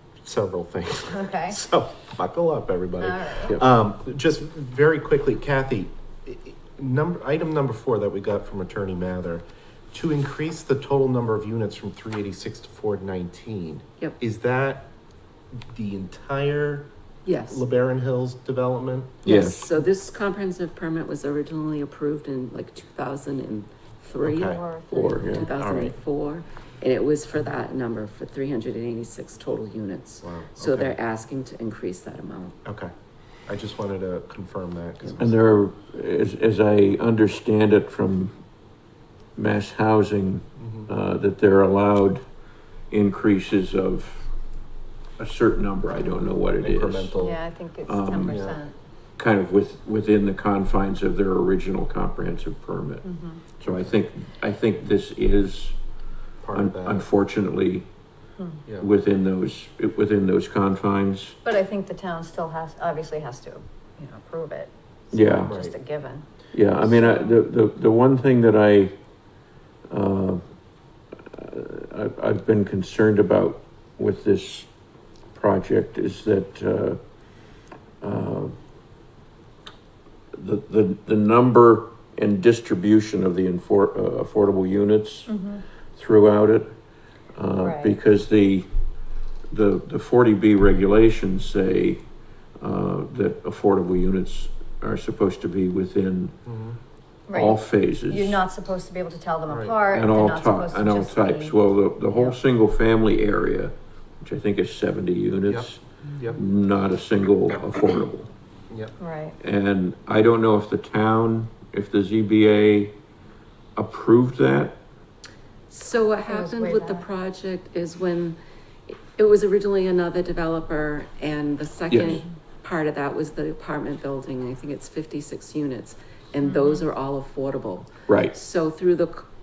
several things. okay, So buckle up, everybody. alright, yeah, Um, just very quickly, Kathy, i- i- number, item number four that we got from Attorney Mather, to increase the total number of units from three eighty-six to four nineteen. Yep. Is that the entire Yes. LeBaron Hills development? yes, So this comprehensive permit was originally approved in like two thousand and three, Okay. or or, two yeah, thousand and four. And it was for that number, for three hundred and eighty-six total units. Wow, So okay. they're asking to increase that amount. Okay, I just wanted to confirm that. 'cause it and was- there, are- as, as I understand it from mass housing, Mhm. uh, that they're allowed increases of a certain number, I don't know what it is. Incremental. yeah, I think it's Um, ten percent. Kind of with, within the confines of their original comprehensive permit. Mm-hmm. So I think, I think this is Part of un- that. Hmm. unfortunately Yeah. within those, within those confines. But I think the town still has, obviously has to, you know, approve it. It's Yeah. not Just a Right. given. Yeah, I mean, I, the, the, the one thing that I, uh, I, I've been concerned about with this project is that, uh, uh, the, the, the number and distribution of the infor, uh, affordable units throughout it. Uh, Right. because the, the, the forty B regulations say, uh, that affordable units are supposed to be within Mhm. all Right, phases. you're not supposed to be able to tell them Right. apart, they're And all not types, supposed to and all just types, be. well, the, the whole Yeah. single family area, which I think is seventy units, Yep, not a single affordable. yep. Right, And I don't know if the town, if the ZBA approved that, So what was happened way with the back. project is when it- it was originally another developer and the second part of that was the apartment building, I think it's fifty-six units. Mm-hmm. And those are all affordable. right, So through the, c-